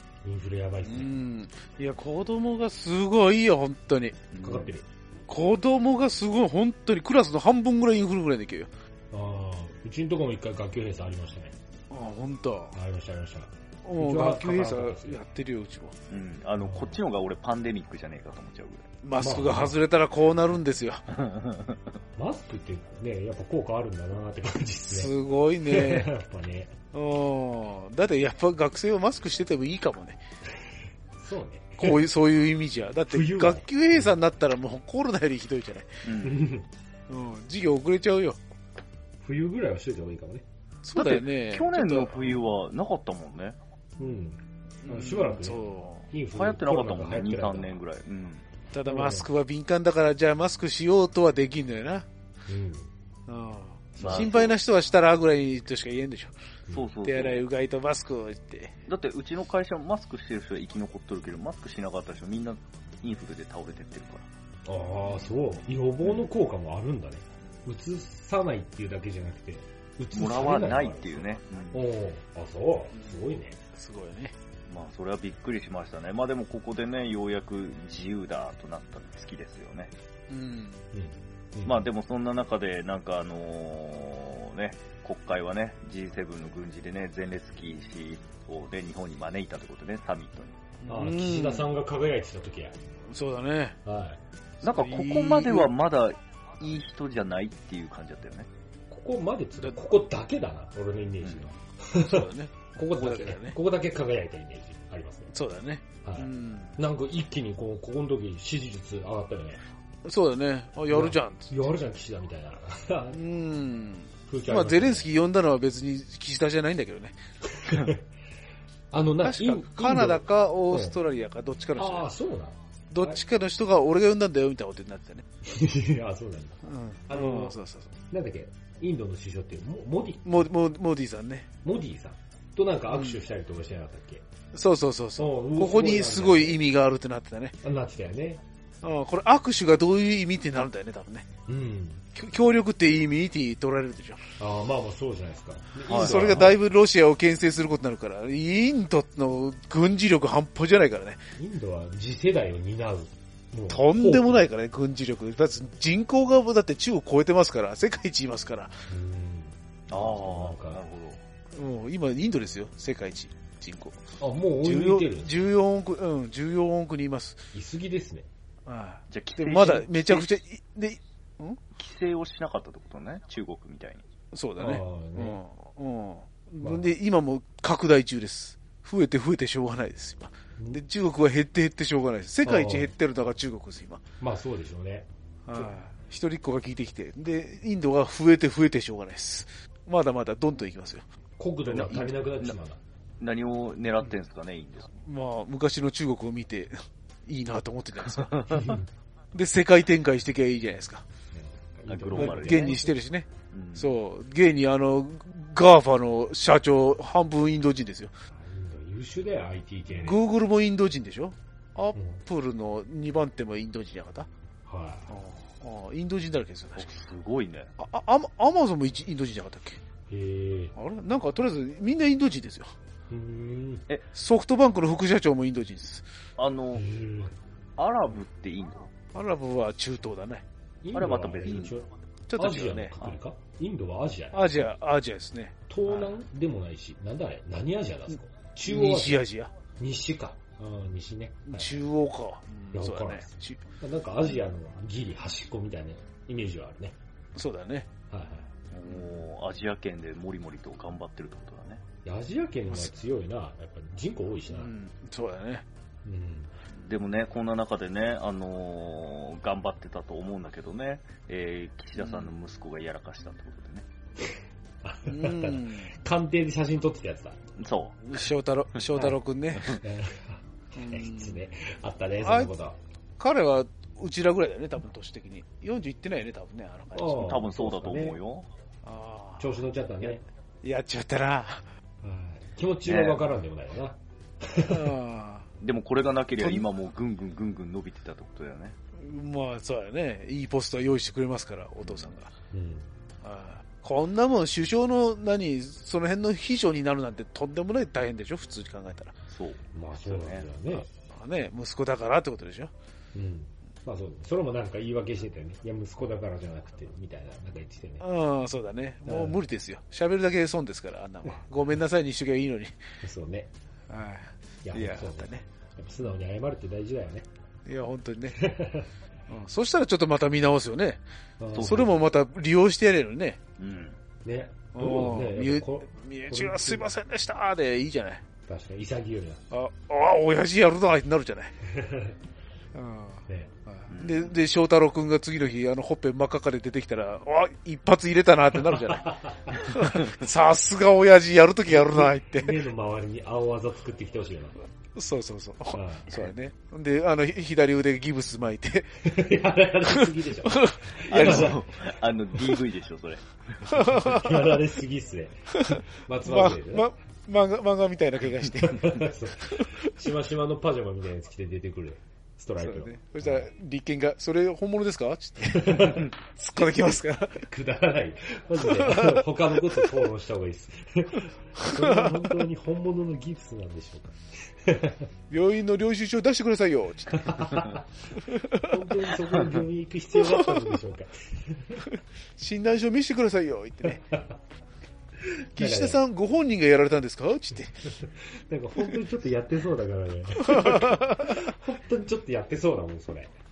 インフルやばいですね。うん。いや、子供がすごいよ、本当に。かかってる。子供がすごい、本当にクラスの半分ぐらいインフルぐらいでいけよ。ああ、うちのとこも一回学級閉鎖ありましたね。ああ、本当。ありました、ありました。お学級閉鎖やってるよ、うちも。うん、あの、こっちのが俺パンデミックじゃねえかと思っちゃうぐらマい。スクが外れたらこうなるんですよ。マスクってね、やっぱ効果あるんだなって感じですね。すごいね。 やっぱね。うん。だってやっぱ学生はマスクしててもいいかもね。そう ね。こういう、そういう意味じゃ。だって、学級閉鎖になったらもうコロナよりひどいじゃない。うん。うん、授業遅れちゃうよ。冬ぐらいはしといた方がいいかもね。そうだよね。去年の冬はなかったもんね。。うん。しばらく、ね、そう流行ってなかったもんね、2、3年ぐらい。うん。ただマスクは敏感だから、じゃあマスクしようとはできんのよな。うん。まあ心配な人はしたらぐらいとしか言えんでしょ。そうそう手洗い、うがいとマスクを言って。だってうちの会社マスクしてる人は生き残っとるけど、マスクしなかった人みんなインフルで倒れてってるから。ああ、そう。予防の効果もあるんだね。うつさないっていうだけじゃなくて、うつもらわないっていうね。おおあ、そう。すごいね。すごいね。まあ、それはびっくりしましたね。まあでもここでね、ようやく自由だとなった月ですよね。うん。うん。うんまあでもそんな中で、なんかあのーね、国会はね、G7 の軍事でね、前列禁止をね、日本に招いたということでね、サミットに。あー岸田さんが輝いてた時や。そうだね。はい。なんかここまではまだいい人じゃないっていう感じだったよね。ここまでつここだけだな、俺のイメージは。そうだね。ここだここだけけだねここだけ輝いたイメージありますね。そうだね。はうい。ん。なんか一気にこう、ここの時支持率上がったよね。そうだね。あ、やるじゃん。やるじゃん、岸田みたいなう 空ん。気ありまあ、ゼレンスすねキー呼んだのは別に岸田じゃないんだけどね。あの、な、イン確かカナダインかオーストラリアかどっちかドの人だああ、よそうなんだ。どっちかの人が俺が呼んだんだよみたいなことになってたね。 いや、そうなんだ。うん。あのうんそうそうそう。なんだっけ、インドの首相ってモ、モディ、モモモディさんね。モディさんとなんか握手したりとかしてなかったっけ、そうそうそうそう。そうここにすごい意味があるってなってたね。味。なってたよね。うん、これ握手がどういう意味ってなるんだよね、多分ね。うん。きょ協力っていい意味って取られるでしょ。ああ、まあまあそうじゃないですか。はいそれがだいいぶロシアを牽制することになるから、インドの軍事力半端じゃないからね。インドは次世代を担う。もうとんでもないからね、軍事力。だって人口がだって中国超えてますから、世界一いますから。うん。なんなるか、もう今、インドですよ、世界一人口。あ、もう追い抜いてる14。14億、うん、14億人います。いすぎですね。はじゃあい。で規制もまだめちゃくちゃい、で、規制をしなかったってことね、中国みたいに。そうだああね。ねうん。うん。まあで、今も拡大中です。増えて増えてしょうがないです、今。で、中国は減って減ってしょうがないです。世界一減ってるのが中国です、今。まあそうでしょうね。はい一人っ子が効いてきて。で、インドが増えて増えてしょうがないです。まだまだどんどんいきますよ。国土が足りなくなってしまうな。 何を狙ってんすかね、インド。まあ、昔の中国を見て、いいなと思ってたんです よ。で、世界展開してきゃいいじゃないですか。うんグローバルでね現にしてるしね。うんそう、現にあの、ガーファの社長、半分インド人ですよ。インド優秀だよ、IT 系ね。グーグルもインド人でしょアッうんプルの2番手もインド人じゃなかっはた、ああインド人だらけですよ、確かすごいね。ああアマアマゾンも一インド人じゃなかったっけい。へえ。あれなんかとりあえずみんなインド人ですよ。うーん。ソフトバンクの副社長もインド人です。あうの、んアラブってインドアラブは中東だね。あれまた別イにンドはちょっとアジ違アうのね。国かインドはアジア。アジア、アジアですね。東南でもないし、なんだあれ何アジアだあそこ中央アジ西ア。アジア。西か。うん、西ね。はい中央か。いやそうだわかんないねで。ちなんかアジアのギリ端っこみたいなイメージはあるね。そうだね。はいはもう、アジア圏でもりもりと頑張ってるってことだね。いいや。アジア圏の方が強いな。やっぱ人口多いしうな。ん、そうだ ね。うん。でもね、こんな中でね、あのー頑張ってたと思うんだけどね、えー、岸田さんの息子がやらかしたってことでね。うん。官邸で写真撮ってたやつだ。そ翔太郎、翔太郎く んね。失礼。あったね、そあんいなこと。彼はうちらぐらいだよね、多分年的に。40いってないよね、多分ね、あの感じ。あう。あ多分そうだと思うよ。あ調子乗っちゃったね。あ、やっちゃったな。はい気持ちはわからんでもないよな。あでもこれがなければとん今もうぐんぐんぐんぐん伸びてたってことだよね。まあ、そうだよね。いいポストは用意してくれますから、お父さんが。うん。ああこんなもん、首相の何、その辺の秘書になるなんてとんでもない大変でしょ、普通に考えたら。そう。まあそうなんだよね。まあね、息子だからってことでしょ。うん。まあそう、それもなんか言い訳してたよね。いや、息子だからじゃなくて、みたいな、なんか言ってたよね。うん、そうだね。もううん無理ですよ。喋るだけで損ですから、あんな もん。ごめんなさいにしときゃいいのに。そうね。あいやあいや、そだうったね。やっぱ素直に謝るって大事だよね。いや、本当にね。うん、そしたらちょっとまた見直すよね。うんそうそれもまた利用してやれるね。うん。ね。どおうーね。身やっ内ぱこ身内がすいませんでしたーでいいじゃない。確かに潔いよな。 あ、あ、親父やるなーってなるじゃない。ね、で、で、翔太郎君が次の日、あの、ほっぺ真っ赤かで出てきたら、あ、一発入れたなってなるじゃ ない。さすが親父、やるときやるな、って。目の周りに青技作ってきてほしいよな。そうそうそう。そうやね。で、あの、左腕ギブス巻いて。やられすぎでしょ。 あの、あの、DV でしょ、それ。やられすぎっすね。松葉で、ね。ま、ま、漫画、漫画みたいな怪我 して。しましまのパジャマみたいなやつ着て出てくる。ストライプそ,、ね、そしたら、立憲が、それ本物ですか ちょっと。突っ込んできますから。くだらない。マジ で、他のこと討論した方がいいです。それは本当に本物のギプスなんでしょうか。病院の領収書出してくださいよ、 ちょっと。本当にそこに病院行く必要があったのでしょうか。診断書見せてくださいよ、言 ってね。岸田さん、ご本人がやられたんですかちって。なんか本当にちょっとやってそうだからね。本当にちょっとやってそうだもん、それ。